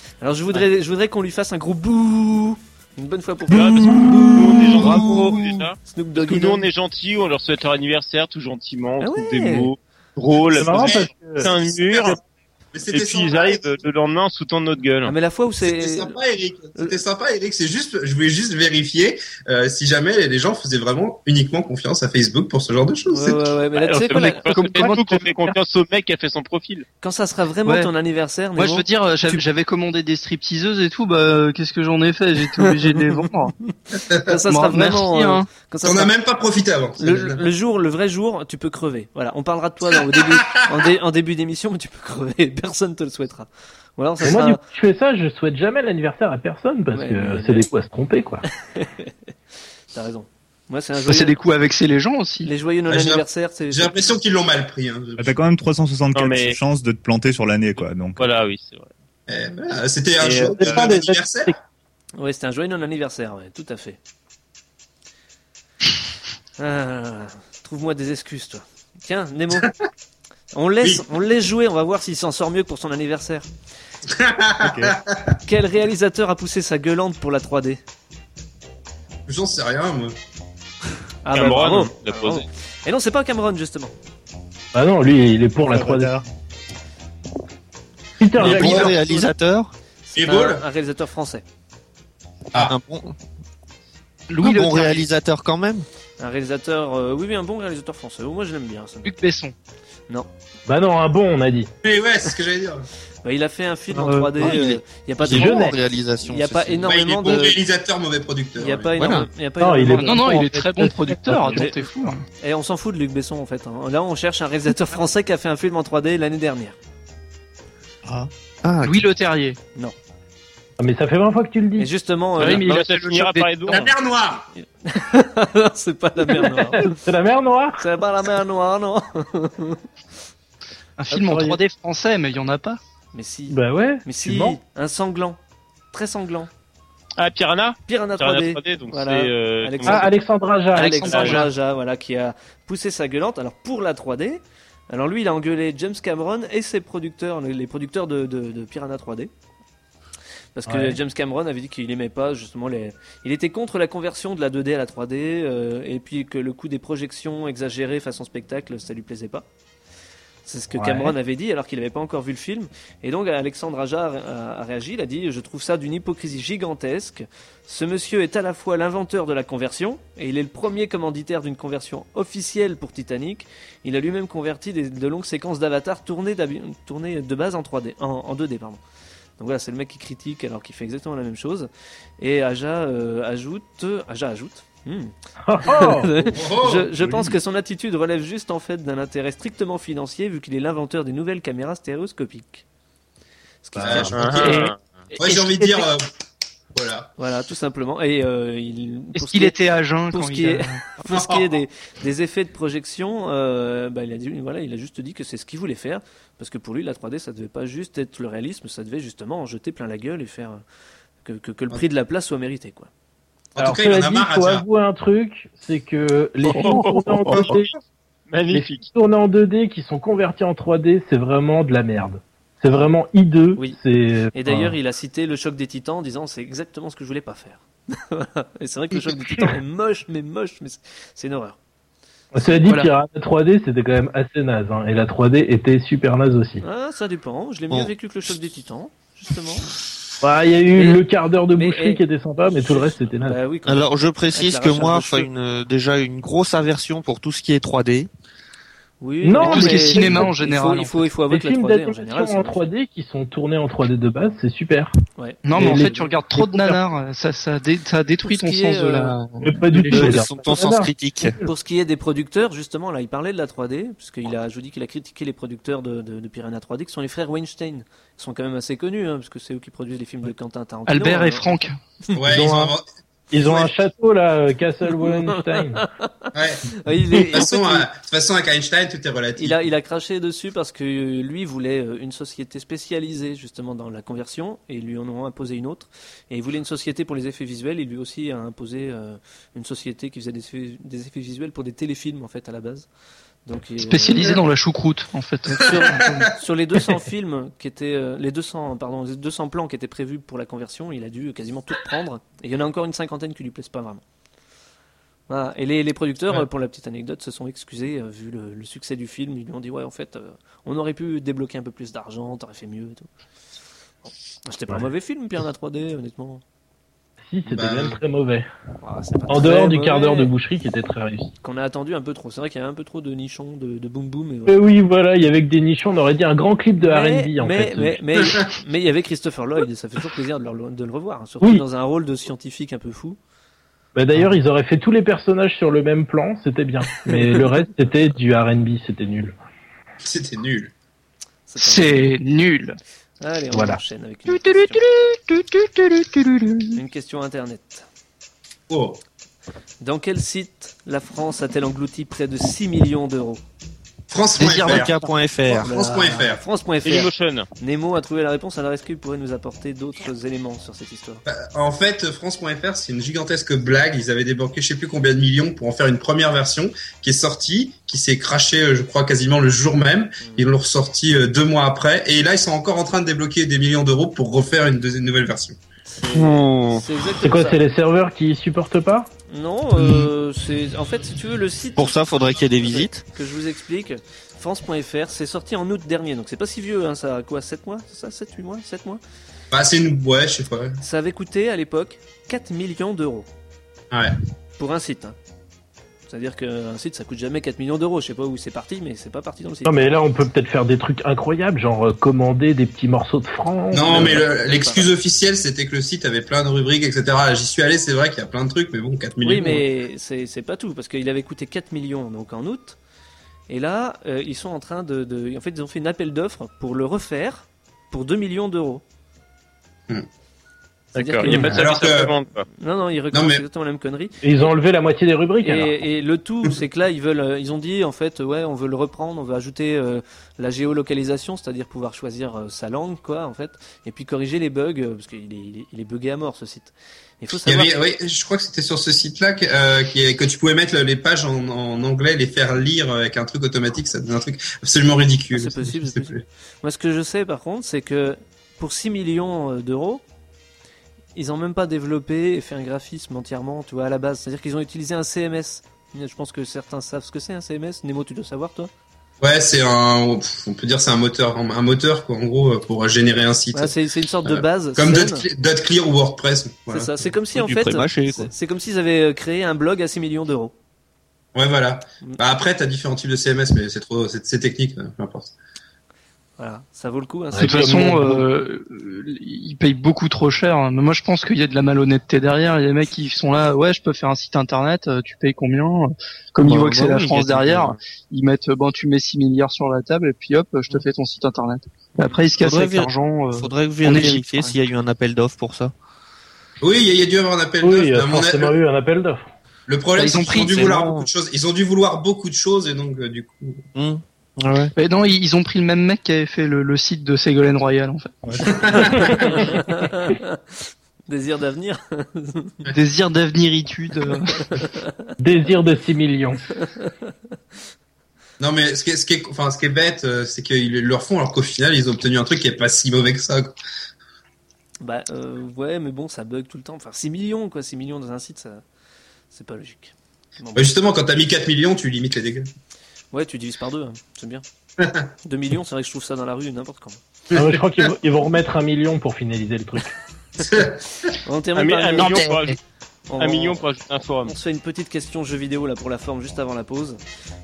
Alors je voudrais, je voudrais qu'on lui fasse un gros bouh une bonne fois pour toutes. Ah, Nous, on est gentils, déjà. Snoop Parce Dogg. que nous, on est gentils, on leur souhaite leur anniversaire tout gentiment, on Ah trouve ouais. des mots drôles. C'est marrant parce que- C'est un mur. Mais Et c'était puis euh, ils sympa, arrivent le lendemain sous temps de notre gueule. Ah, mais la fois où c'est. C'était sympa, Eric. C'était sympa, Eric. C'est juste, je voulais juste vérifier euh, si jamais les gens faisaient vraiment uniquement confiance à Facebook pour ce genre de choses. Ouais, C'est- ouais, ouais, mais là, tu Alors, sais c'est quoi, vrai là, que comme- Facebook, on fait confiance au mec qui a fait son profil. quand ça sera vraiment Ouais. ton anniversaire, Moi, Nemo, je veux dire, euh, j'avais j'avais commandé des stripteaseuses et tout, bah, euh, qu'est-ce que j'en ai fait J'étais obligé de les vendre. quand ça Bon, sera merci, vraiment. euh, hein. quand ça T'en sera- as même pas profité avant. le, le jour, le vrai jour, tu peux crever. Voilà, on parlera de toi dans- au début, en, dé- en début d'émission, mais tu peux crever. Personne te le souhaitera. Ou alors, ça Et sera. moi, du coup, je fais ça, je souhaite jamais l'anniversaire à personne parce Ouais, que mais- c'est des coups à se tromper, quoi. T'as raison. Moi, c'est un Bah, joyeux. c'est des coups avec c'est les gens aussi. Les joyeux non Ah, j'ai- anniversaires, c'est. J'ai l'impression qu'ils l'ont mal pris. hein. Ah, Bah, T'as quand même 364 Non, mais- chances de te planter sur l'année, quoi. Donc, Voilà, oui, c'est vrai. Eh, voilà, C'était un Et, jour de euh, fin d'anniversaire. Ouais, c'était un joyeux non anniversaire, ouais, tout à fait. Ah, Trouve-moi des excuses, toi. Tiens, Nemo. On le laisse, Oui. on le laisse jouer, on va voir s'il s'en sort mieux que pour son anniversaire. ok. Quel réalisateur a poussé sa gueulante pour la 3D J'en sais rien, moi. Ah bah, Cameron, bravo. l'a Bravo. posé. Et non, c'est pas Cameron justement. Ah non, lui, il est pour la 3D. Avatar. Peter Un bon Jackson. réalisateur, Et Un- Ball un réalisateur français. Ah. un bon, Louis un Le bon Tarif, réalisateur quand même. Un réalisateur, euh, oui, oui, un bon réalisateur français. Oh, Moi, je l'aime bien. ça. Luc Besson. Bah non, un bon, on a dit. Mais ouais, c'est ce que j'allais dire. Bah, il a fait un film en Euh, 3D. ouais, il euh, est- Il y a pas Il est trop- bon en il réalisation. y a pas ceci. Ouais, Bah, il est énormément bon de. réalisateur, mauvais producteur. Il y a ouais. pas Voilà. énorme- il y a pas Non, il est énormément de- bon. Non, non, en il est fait, très bon peut-être. producteur, Mais- attends, t'es fou. hein. Et on s'en fout de Luc Besson en fait. hein. Là, on cherche un réalisateur français qui a fait un film en 3D l'année dernière. Ah, Louis Le Terrier. Ah, mais ça fait 20 fois que tu le Et dis. justement, euh, Oui, mais il Non, a ça fait le finira choc des par Edouard. La mer noire c'est pas la mer noire. C'est la mer noire c'est pas la mer noire, non. Un film en Terrier. 3D français, mais il y en a pas. Mais si, Bah ouais. mais tu si, mens. un sanglant, très sanglant. Ah, Piranha Piranha Piranha 3D. 3D, donc Voilà. c'est... euh, Alexandre- Ah, Alexandra Aja. Alexandre Alexandre Aja, voilà, qui a poussé sa gueulante. Alors pour la 3D, alors lui, il a engueulé James Cameron et ses producteurs, les- les producteurs de, de, de Piranha 3D. Parce que Ouais. James Cameron avait dit qu'il aimait pas justement les. Il était contre la conversion de la 2D à la 3D euh, et puis que le coût des projections exagérées façon spectacle, ça lui plaisait pas. C'est ce que Ouais. Cameron avait dit alors qu'il n'avait pas encore vu le film. Et donc Alexandre Aja a a réagi, il a dit Je trouve ça d'une hypocrisie gigantesque. Ce monsieur est à la fois l'inventeur de la conversion et il est le premier commanditaire d'une conversion officielle pour Titanic. Il a lui-même converti des- de longues séquences d'Avatar tournées, d'habi- tournées de base en 3D, en, en 2D pardon. Donc voilà, c'est le mec qui critique alors qu'il fait exactement la même chose. Et Aja euh, ajoute, Aja ajoute. Hmm. Oh, Oh, je, je pense que son attitude relève juste en fait d'un intérêt strictement financier vu qu'il est l'inventeur des nouvelles caméras stéréoscopiques. Ce qui Bah, fait- je pense qu'il- Et- Ouais, j'ai et- envie de dire, euh, voilà. Voilà, tout simplement. Et euh, il, pour Est-ce ce qu'il qui est- était à jeun pour quand ce il qui a- est pour ce qui est des, des effets de projection euh, bah, il a dit voilà, il a juste dit que c'est ce qu'il voulait faire parce que pour lui la 3D ça devait pas juste être le réalisme, ça devait justement en jeter plein la gueule et faire euh, que, que, que le prix de la place soit mérité quoi. Alors, cela dit, faut avouer un truc, c'est que les films tournés en 2D, les films tournés en 2D qui sont convertis en 3D, c'est vraiment de la merde. C'est vraiment hideux. c'est- Et d'ailleurs, enfin, il a cité le choc des titans en disant c'est exactement ce que je voulais pas faire. et c'est vrai que le choc des titans est moche, mais moche, mais c'est- c'est une horreur. Cela dit, Voilà. Piranha 3D, c'était quand même assez naze, hein, et la 3D était super naze aussi. Ah, ça dépend, je l'ai mieux Bon. vécu que le choc des titans, justement. Bah, il y a eu Mais- le quart d'heure de mais- boucherie et- qui était sympa, Ah, mais tout le reste c'était naze. Bah oui, quand même. Alors je précise Avec que la moi, recherche de enfin une, euh, déjà une grosse aversion pour tout ce qui est 3D. Oui, Non, mais- mais- il faut- Il faut, il faut, il faut avouer les que la films 3D en d'animation général. c'est- en 3D qui sont tournés en 3D de base, c'est super. Ouais. Non, mais Et en les- fait, tu regardes trop de nanars. Ça, ça, dé- ça détruit Tout ton ce qui sens est, de euh, la. Mais pas du de tout, Euh, l'échelle. regarde. Son- ton sens critique. Pour ce qui est des producteurs, justement, là, il parlait de la 3D, puisqu'il a, je vous dis qu'il a critiqué les producteurs de, de, de Piranha 3D, qui sont les frères Weinstein. Ils sont quand même assez connus, hein, parce que c'est eux qui produisent les films de Quentin Tarantino. Albert et hein. Franck. ils, ont un, ils ont un château là, euh, Castle Wallenstein. Ouais, euh, il de est- toute façon, euh, en fait, il- à- de toute façon, avec Einstein, tout est relatif. Il a, il a craché dessus parce que euh, lui voulait euh, une société spécialisée justement dans la conversion et ils lui en ont imposé une autre. Et il voulait une société pour les effets visuels et lui aussi a imposé euh, une société qui faisait des effets, des effets visuels pour des téléfilms en fait à la base. Donc, euh, Spécialisé dans la choucroute, en fait. sur, sur les 200 films qui étaient euh, les 200 pardon les 200 plans qui étaient prévus pour la conversion, il a dû quasiment tout prendre et il y en a encore une cinquantaine qui lui plaisent pas vraiment. Voilà. Et les, les producteurs, Ouais. euh, pour la petite anecdote, se sont excusés euh, vu le, le succès du film. Ils lui ont dit ouais en fait euh, on aurait pu débloquer un peu plus d'argent, t'aurais fait mieux. Et tout. Bon. C'était pas un Ouais. mauvais film, Pierre 3D honnêtement. Si, c'était Bah, même très mauvais. Ah, c'est pas en très dehors du mauvais. quart d'heure de boucherie qui était très réussi. Qu'on a attendu un peu trop. C'est vrai qu'il y avait un peu trop de nichons, de, de boom boom. Et voilà. Euh, oui, voilà, il y avait que des nichons, on aurait dit un grand clip de mais, R&B en mais, fait. euh, mais, mais, mais il y avait Christopher Lloyd et ça fait toujours plaisir de le, de le revoir, hein, surtout Oui. dans un rôle de scientifique un peu fou. Bah, D'ailleurs, ils auraient fait tous les personnages sur le même plan, c'était bien. Mais le reste, c'était du R&B, c'était nul. C'était nul. C'est nul. Allez, on Voilà. enchaîne avec une, une question internet. Oh. Dans quel site la France a-t-elle englouti près de 6 millions d'euros Désirvaca.fr. Voilà. France.fr. Dailymotion. Nemo a trouvé la réponse, alors est-ce qu'il pourrait nous apporter d'autres éléments sur cette histoire Euh, En fait, France.fr, c'est une gigantesque blague. Ils avaient déborqué je sais plus combien de millions pour en faire une première version qui est sortie, qui s'est crachée, euh, je crois, quasiment le jour même. Ils l'ont ressortie euh, deux mois après. Et là, ils sont encore en train de débloquer des millions d'euros pour refaire une deuxième nouvelle version. C'est quoi, ça. c'est les serveurs qui supportent pas Non, euh, c'est en fait si tu veux le site. Pour ça, faudrait qu'il y ait des visites. Que je vous explique. France.fr, c'est sorti en août dernier, donc c'est pas si vieux, hein, ça a quoi, 7 mois C'est ça, 7, 8 mois 7 mois Bah, c'est une, ouais, je sais pas. Ça avait coûté à l'époque 4 millions d'euros Ouais. pour un site. hein. C'est-à-dire qu'un site ça coûte jamais 4 millions d'euros, je sais pas où c'est parti, mais c'est pas parti dans le site. Non, mais là, on peut peut-être faire des trucs incroyables, genre euh, commander des petits morceaux de France. Non, mais le- Euh, l'excuse officielle, c'était que le site avait plein de rubriques, etc. J'y suis allé, c'est vrai qu'il y a plein de trucs, mais bon, 4 millions. Oui, mais c'est c'est pas tout, parce qu'il avait coûté 4 millions donc en août. Et là, euh, ils sont en train de, de- En fait, ils ont fait un appel d'offres pour le refaire pour 2 millions d'euros. C'est-à-dire D'accord. que- euh, Il n'y a pas de service à la commande, quoi. Non, non, ils recommencent exactement la même connerie. Et ils ont enlevé la moitié des rubriques. alors. Et, et le tout, c'est que là, ils veulent, euh, ils ont dit en fait, ouais, on veut le reprendre, on veut ajouter euh, la géolocalisation, c'est-à-dire pouvoir choisir euh, sa langue, quoi, en fait, et puis corriger les bugs, euh, parce qu'il est, il est, il est bugué à mort ce site. Il faut Il y savoir. avait, oui, je crois que c'était sur ce site-là que, euh, qui- que tu pouvais mettre les pages en, en anglais, les faire lire euh, avec un truc automatique, ça devient un truc absolument ridicule. Ah, C'est possible, c'est possible. Moi, ce que je sais, par contre, c'est que pour 6 millions euh, d'euros, ils ont même pas développé et fait un graphisme entièrement, tu vois, à la base. C'est-à-dire qu'ils ont utilisé un CMS. Je pense que certains savent ce que c'est un CMS. Nemo, tu dois savoir, toi Ouais, c'est un, pff, on peut dire c'est un moteur, un moteur quoi, en gros, euh, pour générer un site. Ouais, c'est- c'est une sorte de Euh, base Comme saine. Dotcl- Dotclear ou WordPress. voilà. C'est ça. C'est comme si en fait, c'est- c'est comme s'ils avaient euh, créé un blog à 6 millions d'euros. Ouais, voilà. Mm. Bah, après, t'as différents types de CMS, mais c'est trop, c'est c'est technique, euh, n'importe. Voilà, ça vaut le coup. hein, De c'est- toute façon, euh, ils payent beaucoup trop cher. hein. Mais moi, je pense qu'il y a de la malhonnêteté derrière. Il y a des mecs qui sont là, ouais, je peux faire un site internet, euh, tu payes combien Comme ils Bah, voient que bah c'est la oui, France ils gagnent derrière, bien. ils mettent, euh, bon, tu mets 6 milliards sur la table et puis hop, je te fais ton site internet. Et après, ils se cassent Faudrait avec vér- l'argent. euh, Faudrait en Égypte, vérifier s'il y a eu un appel d'offres pour ça. Oui, il y, a- il y a dû avoir un appel Oui, d'offres, il y a mais à mon avis- forcément le- eu euh, un appel d'offres. Le problème, Bah, ils c'est ont qu'ils ont pris, dû c'est vouloir marrant. beaucoup de choses. Ils ont dû vouloir beaucoup de choses, et donc, euh, du coup. Mais non, ils, ils ont pris le même mec qui avait fait le, le site de Ségolène Royal, en fait. euh, Désir d'avenir. Désir d'avenir étude. euh, Désir de 6 millions. Non, mais ce qui est, ce qui est- enfin, ce qui est bête, euh, c'est qu'ils leur font, alors qu'au final, ils ont obtenu un truc qui est pas si mauvais que ça, quoi. Bah euh, ouais, mais bon, ça bug tout le temps. Enfin, 6 millions quoi, 6 millions dans un site, ça, c'est pas logique. Bon, Bah, justement, quand t'as mis 4 millions, tu limites les dégâts. Ouais, tu divises par deux, hein, c'est bien. 2 millions, c'est vrai que je trouve ça dans la rue n'importe quand. Ah ouais, je crois qu'ils vont, ils vont remettre un million pour finaliser le truc. On Un termine mi- par un une- million Non, pour mais- aj- on- un million pour ajouter un forum. On se fait une petite question jeu vidéo là pour la forme juste avant la pause.